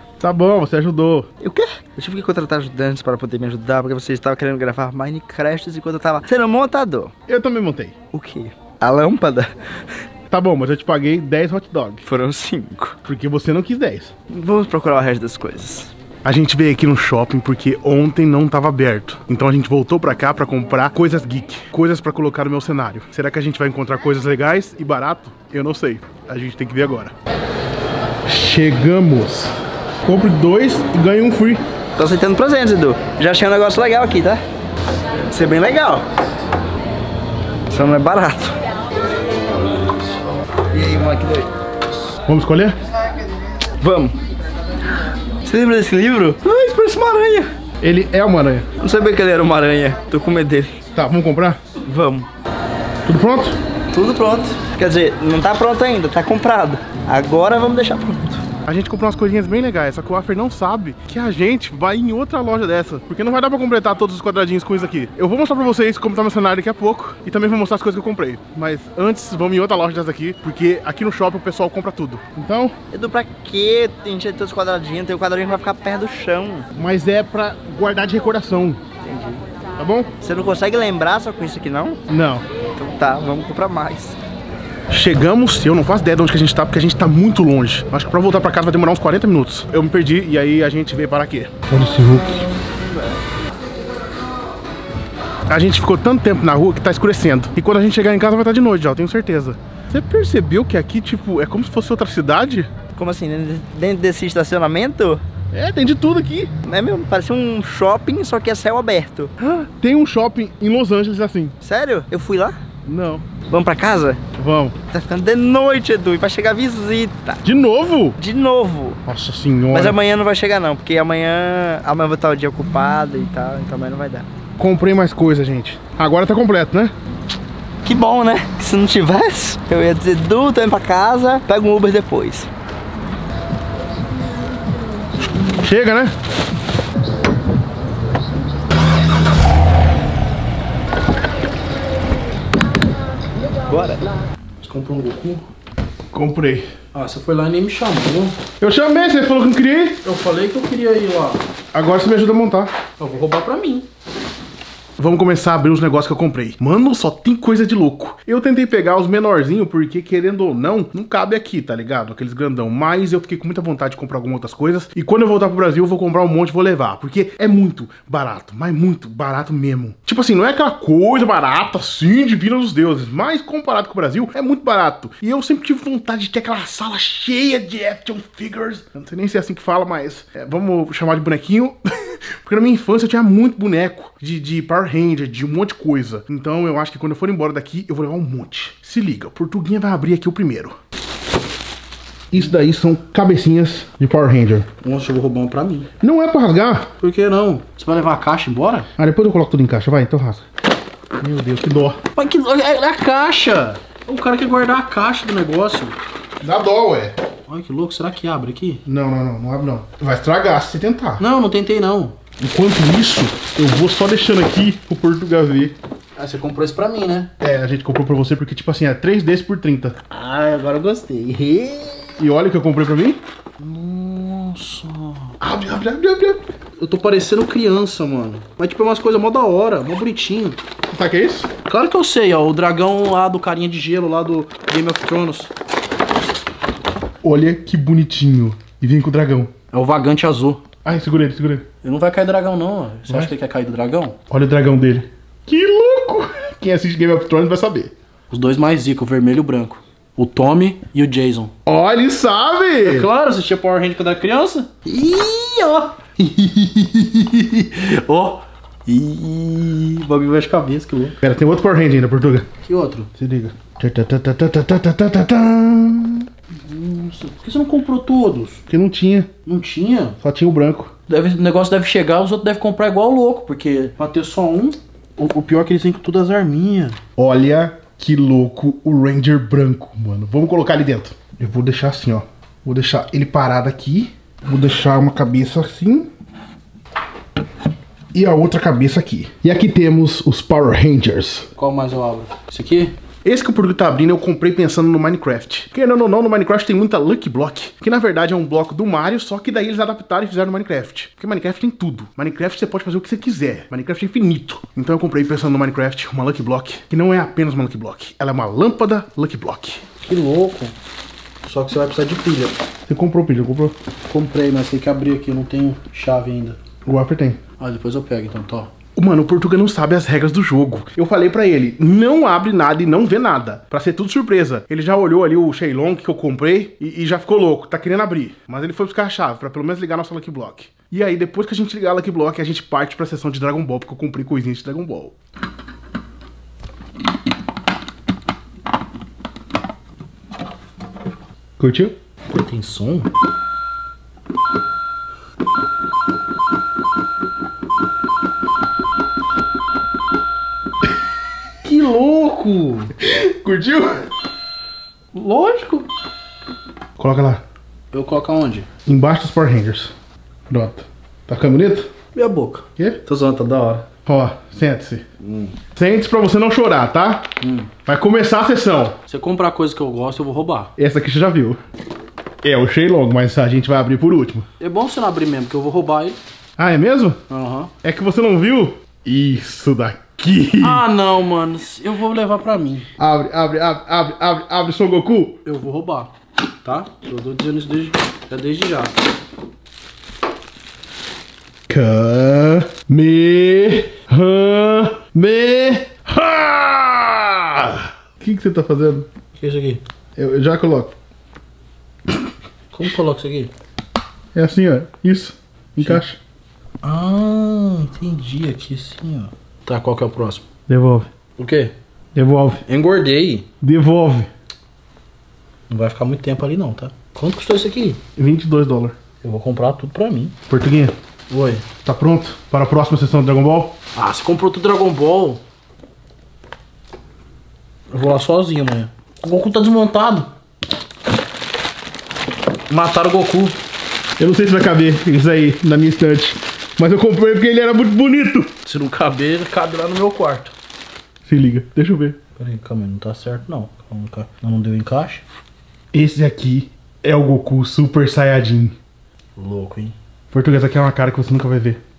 Tá bom, você ajudou. E o quê? Eu tive que contratar ajudantes para poder me ajudar, porque você estava querendo gravar Minecraft enquanto eu tava sendo montador. Eu também montei. O quê? A lâmpada? Tá bom, mas eu te paguei 10 hot dogs. Foram cinco. Porque você não quis 10. Vamos procurar o resto das coisas. A gente veio aqui no shopping porque ontem não tava aberto. Então a gente voltou pra cá pra comprar coisas geek, coisas pra colocar no meu cenário. Será que a gente vai encontrar coisas legais e barato? Eu não sei. A gente tem que ver agora. Chegamos. Compre dois e ganhe um free. Tô aceitando presentes, Edu. Já achei um negócio legal aqui, tá? Vai ser bem legal. Só não é barato. E aí, moleque doido? Vamos escolher? Vamos. Você lembra desse livro? Ah, isso parece uma aranha. Ele é uma aranha. Não sabia que ele era uma aranha. Tô com medo dele. Tá, vamos comprar? Vamos. Tudo pronto? Tudo pronto. Quer dizer, não tá pronto ainda, tá comprado. Agora vamos deixar pronto. A gente comprou umas coisinhas bem legais, só que o Afer não sabe que a gente vai em outra loja dessa. Porque não vai dar pra completar todos os quadradinhos com isso aqui. Eu vou mostrar pra vocês como tá meu cenário daqui a pouco. E também vou mostrar as coisas que eu comprei. Mas antes, vamos em outra loja dessa aqui. Porque aqui no shopping o pessoal compra tudo. Então, Edu, pra quê? Tem gente tem os quadradinhos, tem o quadradinho que vai ficar perto do chão. mas é pra guardar de recordação. Entendi. Tá bom? Você não consegue lembrar só com isso aqui, não? Não. Então tá, vamos comprar mais. Chegamos, eu não faço ideia de onde que a gente tá, porque a gente tá muito longe. Acho que pra voltar pra casa vai demorar uns 40 minutos. Eu me perdi e aí a gente veio para aqui. Olha esse Hulk. A gente ficou tanto tempo na rua que tá escurecendo. E quando a gente chegar em casa vai estar de noite já, eu tenho certeza. Você percebeu que aqui, tipo, é como se fosse outra cidade? Como assim? dentro- desse estacionamento? É, tem de tudo aqui. É mesmo, parece um shopping, só que é céu aberto. Tem um shopping em Los Angeles assim. Sério? Eu fui lá? Não. Vamos pra casa? Vamos. Tá ficando de noite, Edu, e vai chegar visita. De novo? De novo. Nossa senhora. Mas amanhã não vai chegar não, porque amanhã, amanhã vou estar o dia ocupado e tal, então amanhã não vai dar. Comprei mais coisa, gente. Agora tá completo, né? Que bom, né? Que se não tivesse, eu ia dizer, Du, tô indo pra casa, pega um Uber depois. Chega, né? Bora. Você comprou um Goku? Comprei. Ah, você foi lá e nem me chamou. Eu chamei, você falou que não queria ir. Eu falei que eu queria ir lá. Agora você me ajuda a montar. Eu vou roubar pra mim. Vamos começar a abrir os negócios que eu comprei. Mano, só tem coisa de louco. Eu tentei pegar os menorzinhos, porque querendo ou não, não cabe aqui, tá ligado? Aqueles grandão. Mas eu fiquei com muita vontade de comprar algumas outras coisas. E quando eu voltar pro Brasil, eu vou comprar um monte e vou levar. Porque é muito barato, mas muito barato mesmo. Tipo assim, não é aquela coisa barata assim, divina dos deuses. Mas comparado com o Brasil, é muito barato. E eu sempre tive vontade de ter aquela sala cheia de action figures. Eu não sei nem se é assim que fala, mas é, vamos chamar de bonequinho. Porque na minha infância eu tinha muito boneco de, de Power Ranger, de um monte de coisa. Então eu acho que quando eu for embora daqui, eu vou levar um monte. Se liga, o Portuguinha vai abrir aqui o primeiro. Isso daí são cabecinhas de Power Ranger. Nossa, eu vou roubar um pra mim. Não é pra rasgar. Por que não? Você vai levar a caixa embora? Ah, depois eu coloco tudo em caixa. Vai, então rasga. Meu Deus, que dó. Mas que... É, é a caixa! O cara quer guardar a caixa do negócio. Dá dó, ué. Olha que louco, será que abre aqui? Não, não, não, não abre não. Vai estragar se você tentar. Não, não tentei não. Enquanto isso, eu vou só deixando aqui o Portugal ver. Ah, você comprou isso pra mim, né? É, a gente comprou pra você porque, tipo assim, é 3 desses por 30. Ah, agora eu gostei. E olha o que eu comprei pra mim. Nossa. Abre, abre, abre, abre. Eu tô parecendo criança, mano. Mas tipo, é umas coisas mó da hora, mó bonitinho. Sabe o que é isso? Claro que eu sei, ó. O dragão lá do carinha de gelo, lá do Game of Thrones. Olha que bonitinho. E vem com o dragão. É o vagante azul. Ai, segura ele, segura ele. Ele não vai cair dragão, não. ó. Você Vai? acha que ele quer cair do dragão? Olha o dragão dele. Que louco! Quem assiste Game of Thrones vai saber. Os dois mais zica, o vermelho e o branco. O Tommy e o Jason. Olha, ele sabe! Claro, assistia Power Ranger quando era criança. Ih, ó. ó. Ih, o bagulho vai de cabeça, que louco. Pera, tem outro Power Ranger ainda, Portuga. Que outro? Se liga. Porque Nossa, por que você não comprou todos? não tinha, Não tinha? só tinha o branco. Deve, o negócio deve chegar, os outros devem comprar igual louco, porque pra ter só um, o, o pior é que eles têm com todas as arminhas. Olha que louco o Ranger branco, mano. Vamos colocar ali dentro. Eu vou deixar assim, ó. Vou deixar ele parado aqui. Vou deixar uma cabeça assim. e a outra cabeça aqui. E aqui temos os Power Rangers. Qual mais eu abro? Esse aqui? Esse que o Portugal tá abrindo eu comprei pensando no Minecraft. Querendo ou não, no Minecraft tem muita Lucky Block, que na verdade é um bloco do Mario, só que daí eles adaptaram e fizeram no Minecraft. Porque Minecraft tem tudo. Minecraft você pode fazer o que você quiser. Minecraft é infinito. Então eu comprei pensando no Minecraft uma Lucky Block, que não é apenas uma Lucky Block, ela é uma lâmpada Lucky Block. Que louco. Só que você vai precisar de pilha. Você comprou, Pedro? Comprou? Comprei, mas tem que abrir aqui, eu não tenho chave ainda. O Wafer tem. Ah, depois eu pego então, tá. Mano, o Portuga não sabe as regras do jogo. Eu falei pra ele, não abre nada e não vê nada. Pra ser tudo surpresa. Ele já olhou ali o Shenlong que eu comprei e, e já ficou louco, tá querendo abrir. Mas ele foi buscar a chave, pra pelo menos ligar nossa Lucky Block. E aí, depois que a gente ligar a Lucky Block, a gente parte pra sessão de Dragon Ball, porque eu comprei coisinhas de Dragon Ball. Curtiu? Tem som? Que louco! Curtiu? Lógico. Coloca lá. Eu coloco aonde? Embaixo dos Power Rangers. Pronto. Tá ficando bonito? Minha boca. Quê? Tô zoando, tá da hora. Ó, sente-se. Sente-se pra você não chorar, tá? Vai começar a sessão. Se você comprar coisa que eu gosto, eu vou roubar. Essa aqui você já viu. É o Shenlong, mas a gente vai abrir por último. É bom você não abrir mesmo, porque eu vou roubar ele. Ah, é mesmo? Aham. É que você não viu? Isso daqui. Ah, não, mano. Eu vou levar pra mim. Abre, abre, abre, abre, abre, abre, Son Goku. Eu vou roubar. Tá? Eu tô dizendo isso desde, já desde já. Kamehameha! O que, que você tá fazendo? O que é isso aqui? Eu, eu já coloco. Como coloca isso aqui? É assim, ó. Isso. Encaixa. Ah, entendi. Aqui assim, ó. Tá, qual que é o próximo? Devolve. O quê? Devolve. Engordei. Devolve. Não vai ficar muito tempo ali não, tá? Quanto custou isso aqui? 22 dólares. Eu vou comprar tudo pra mim. Portuguinha, Oi. tá pronto para a próxima sessão do Dragon Ball? Ah, você comprou tudo Dragon Ball? Eu vou lá sozinho amanhã. O Goku tá desmontado. Mataram o Goku. Eu não sei se vai caber isso aí na minha estante. Mas eu comprei porque ele era muito bonito. Se não caber, ele cabe lá no meu quarto. Se liga, deixa eu ver. Peraí, calma aí, não tá certo não. Calma. Não, não deu encaixe? Esse aqui é o Goku Super Saiyajin. Louco, hein? Português aqui é uma cara que você nunca vai ver.